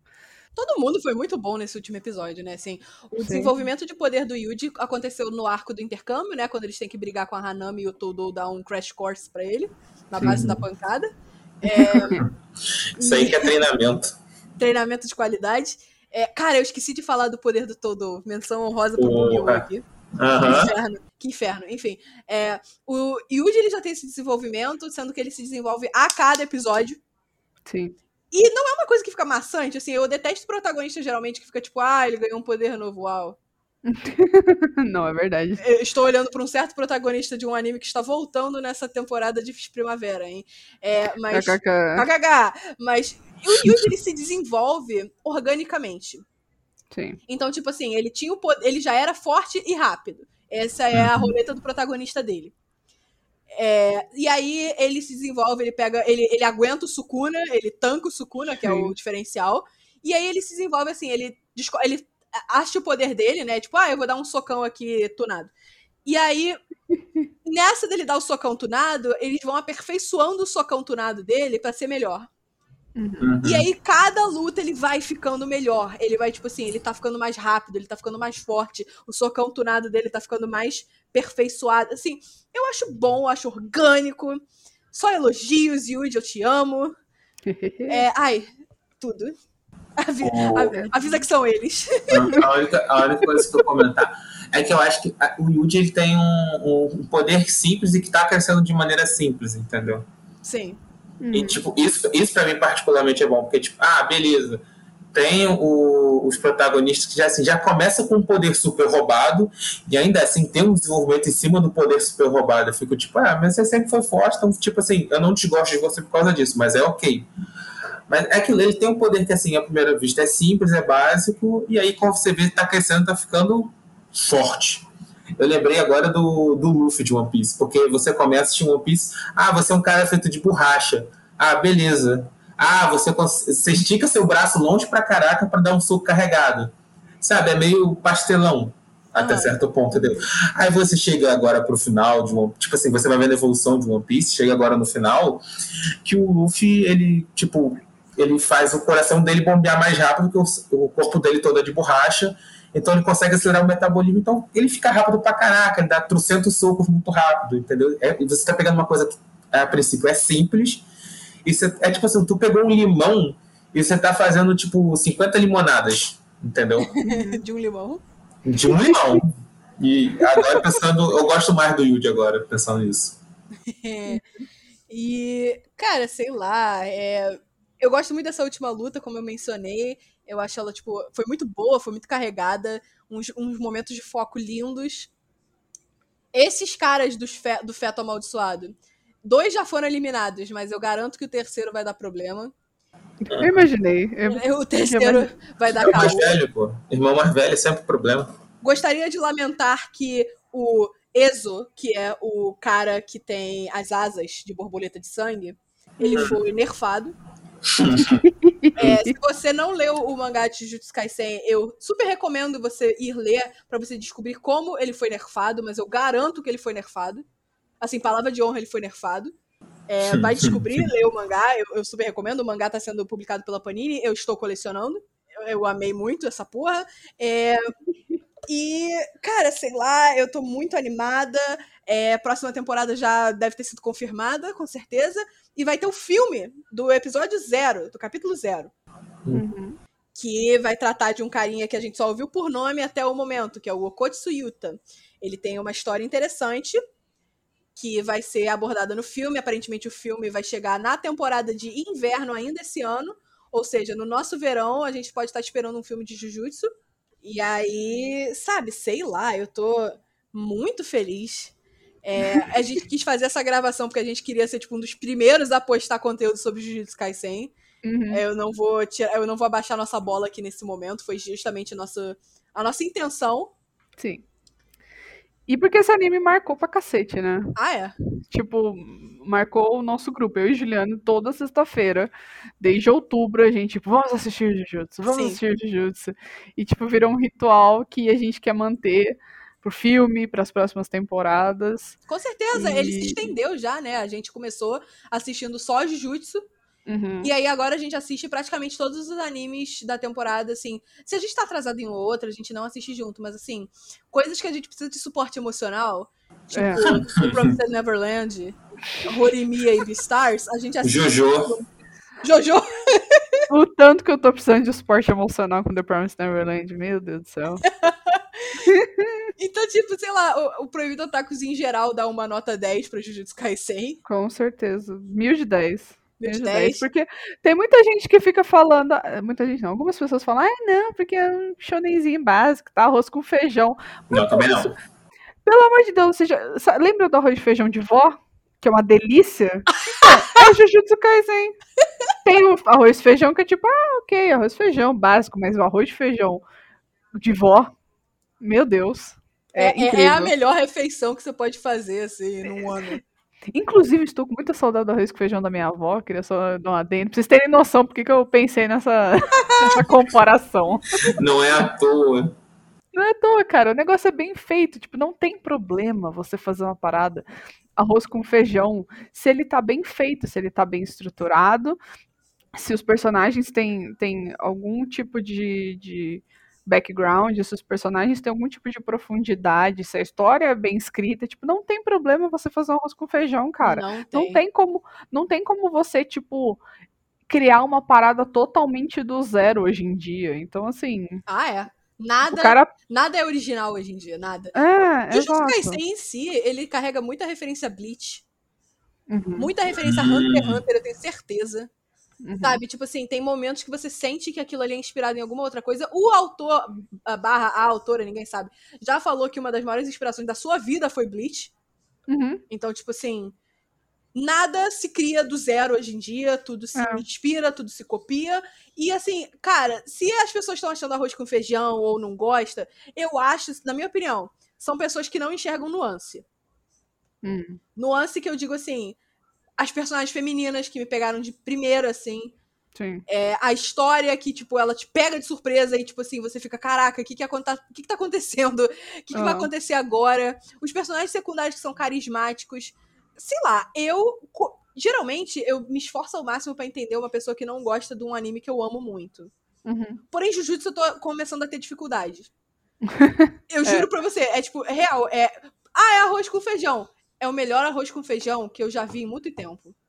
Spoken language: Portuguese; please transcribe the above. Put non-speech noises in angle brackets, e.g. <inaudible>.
Todo mundo foi muito bom nesse último episódio, né? Assim, o Sim. desenvolvimento de poder do Yuji aconteceu no arco do intercâmbio, né? Quando eles têm que brigar com a Hanami e o Todo dá um crash course para ele, na base da pancada. <laughs> É... Isso aí que é treinamento. treinamento de qualidade. É, cara, eu esqueci de falar do poder do Todo. Menção honrosa pro Yu aqui. Uhum. Que inferno, que inferno. Enfim, é, o Yuji ele já tem esse desenvolvimento, sendo que ele se desenvolve a cada episódio. Sim. E não é uma coisa que fica maçante, assim, eu detesto protagonista geralmente que fica tipo, ah, ele ganhou um poder novo, uau. <laughs> não, é verdade. Eu estou olhando para um certo protagonista de um anime que está voltando nessa temporada de primavera, hein? É, mas. KKK. Mas o Yuji ele se desenvolve organicamente. Sim. Então, tipo assim, ele tinha o poder, ele já era forte e rápido. Essa é a uhum. roleta do protagonista dele. É, e aí ele se desenvolve, ele pega, ele, ele aguenta o Sukuna, ele tanca o Sukuna, que é o diferencial. E aí ele se desenvolve assim, ele, ele acha o poder dele, né? Tipo, ah, eu vou dar um socão aqui tunado. E aí, <laughs> nessa dele dar o socão tunado, eles vão aperfeiçoando o socão tunado dele para ser melhor. Uhum. E aí, cada luta ele vai ficando melhor. Ele vai, tipo assim, ele tá ficando mais rápido, ele tá ficando mais forte. O socão tunado dele tá ficando mais perfeiçoado. Assim, eu acho bom, eu acho orgânico. Só elogios, Yuji, eu te amo. <laughs> é, ai, tudo. Avisa, oh. avisa que são eles. A única, a única coisa que eu comentar é que eu acho que o Yuji ele tem um, um poder simples e que tá crescendo de maneira simples, entendeu? Sim. E, tipo, isso, isso pra mim particularmente é bom, porque, tipo, ah, beleza. Tem o, os protagonistas que já, assim, já começa com um poder super roubado e ainda assim tem um desenvolvimento em cima do poder super roubado. Eu fico tipo, ah, mas você sempre foi forte, então, tipo assim, eu não te gosto de você por causa disso, mas é ok. Mas é que ele tem um poder que, assim, à primeira vista é simples, é básico, e aí quando você vê, tá crescendo, tá ficando forte. Eu lembrei agora do, do Luffy de One Piece, porque você começa de One Piece, ah, você é um cara feito de borracha. Ah, beleza. Ah, você, você estica seu braço longe pra caraca para dar um soco carregado. Sabe, é meio pastelão até ah. certo ponto, entendeu? Aí você chega agora pro final de One tipo assim, você vai vendo a evolução de One Piece, chega agora no final, que o Luffy, ele, tipo, ele faz o coração dele bombear mais rápido, que o, o corpo dele todo é de borracha, então ele consegue acelerar o metabolismo, então ele fica rápido pra caraca, ele dá trocentos socos muito rápido, entendeu? É, você tá pegando uma coisa que a princípio é simples, e você, é tipo assim, tu pegou um limão e você tá fazendo tipo 50 limonadas, entendeu? <laughs> De um limão? De um limão. E agora pensando, eu gosto mais do Yuji agora, pensando nisso. É. <laughs> E, cara, sei lá, é, eu gosto muito dessa última luta, como eu mencionei. Eu acho ela, tipo, foi muito boa, foi muito carregada, uns, uns momentos de foco lindos. Esses caras do, fe do feto amaldiçoado, dois já foram eliminados, mas eu garanto que o terceiro vai dar problema. Eu imaginei. Eu... O terceiro vai dar é o mais velho, pô. Irmão mais velho é sempre problema. Gostaria de lamentar que o Ezo, que é o cara que tem as asas de borboleta de sangue, ele uhum. foi nerfado. <laughs> É, se você não leu o mangá de Jujutsu Kaisen, eu super recomendo você ir ler para você descobrir como ele foi nerfado, mas eu garanto que ele foi nerfado. Assim, palavra de honra, ele foi nerfado. É, vai descobrir, ler o mangá, eu, eu, super recomendo. O mangá tá sendo publicado pela Panini, eu estou colecionando. Eu, eu amei muito essa porra. É, e, cara, sei lá, eu tô muito animada. É, próxima temporada já deve ter sido confirmada, com certeza. E vai ter o filme do episódio zero, do capítulo zero. Uhum. Que vai tratar de um carinha que a gente só ouviu por nome até o momento, que é o Okotsu Yuta. Ele tem uma história interessante que vai ser abordada no filme. Aparentemente, o filme vai chegar na temporada de inverno ainda esse ano. Ou seja, no nosso verão, a gente pode estar esperando um filme de Jujutsu. E aí, sabe, sei lá, eu tô muito feliz. É, a gente quis fazer essa gravação porque a gente queria ser tipo um dos primeiros a postar conteúdo sobre Jujutsu Kaisen. Uhum. Eu não vou tirar, eu não vou abaixar nossa bola aqui nesse momento, foi justamente nossa, a nossa intenção. Sim. E porque esse anime marcou pra cacete, né? Ah, é? Tipo, marcou o nosso grupo, eu e Juliano, toda sexta-feira, desde outubro, a gente, tipo, vamos assistir Jujutsu, vamos Sim. assistir Jujutsu. E, tipo, virou um ritual que a gente quer manter pro filme, pras próximas temporadas. Com certeza, ele se E- estendeu já, né? A gente começou assistindo só Jujutsu. Uhum. E aí agora a gente assiste praticamente todos os animes da temporada, assim. Se a gente tá atrasado em outra, a gente não assiste junto, mas assim, coisas que a gente precisa de suporte emocional, tipo é. Promised Neverland, Horimiya e Beastars, a gente assiste. Jojo. Jojo. o tanto que eu tô precisando de suporte emocional com The Promised Neverland, meu Deus do céu. <laughs> então, tipo, sei lá, o, o Proibido Atacos em geral dá uma nota 10 pra Jujutsu Kaisen. Com certeza. Mil de 10. 10. 10. Porque tem muita gente que fica falando, eh, muita gente não, algumas pessoas falam, ah, não, porque é um shonenzinho básico, tá? Arroz com feijão. Mas não, também isso, não. Pelo amor de Deus, você já, lembra do arroz de feijão de vó? Que é uma delícia? Então, é o Jujutsu Kaisen. Tem o arroz e feijão que é tipo, ah, ok, arroz e feijão básico, mas o arroz de feijão de vó, meu Deus. É, é, é, é a melhor refeição que você pode fazer, assim, num é. ano. Inclusive, estou com muita saudade do arroz com feijão da minha avó. Queria só dar uma adendo. Pra vocês terem noção porque que eu pensei nessa, <laughs> nessa comparação. Não é à toa. Não é à toa, cara. O negócio é bem feito. Tipo, não tem problema você fazer uma parada arroz com feijão se ele tá bem feito, se ele tá bem estruturado, se os personagens têm, têm algum tipo de, de background, se os personagens têm algum tipo de profundidade, se a história é bem escrita, tipo, não tem problema você fazer um arroz com feijão, cara. não tem. Não tem como, não tem como você, tipo, criar uma parada totalmente do zero hoje em dia. Então, assim, Ah, é. Nada, cara. nada é original hoje em dia, nada. É, Jujutsu exato. Kaisen em si, ele carrega muita referência a Bleach, Uhum, muita referência a Hunter x Hunter, eu tenho certeza. Uhum. Sabe? Tipo assim, tem momentos que você sente que aquilo ali é inspirado em alguma outra coisa. O autor, a barra a autora, ninguém sabe, já falou que uma das maiores inspirações da sua vida foi Bleach. Uhum. Então, tipo assim, nada se cria do zero hoje em dia, tudo se É. inspira, tudo se copia. E assim, cara, se as pessoas estão achando arroz com feijão ou não gosta, eu acho, na minha opinião, são pessoas que não enxergam nuance. Hum. Nuance que eu digo assim, as personagens femininas que me pegaram de primeira, assim, Sim. é, a história que, tipo, ela te pega de surpresa e, tipo assim, você fica, caraca, o que que, que que tá acontecendo? O <laughs> que, que vai Ah. acontecer agora? Os personagens secundários que são carismáticos. Sei lá, eu. Geralmente, eu me esforço ao máximo pra entender uma pessoa que não gosta de um anime que eu amo muito. Uhum. Porém, Jujutsu eu tô começando a ter dificuldade. <laughs> Eu juro pra você, é tipo, é real, é. Ah, é arroz com feijão. É o melhor arroz com feijão que eu já vi em muito tempo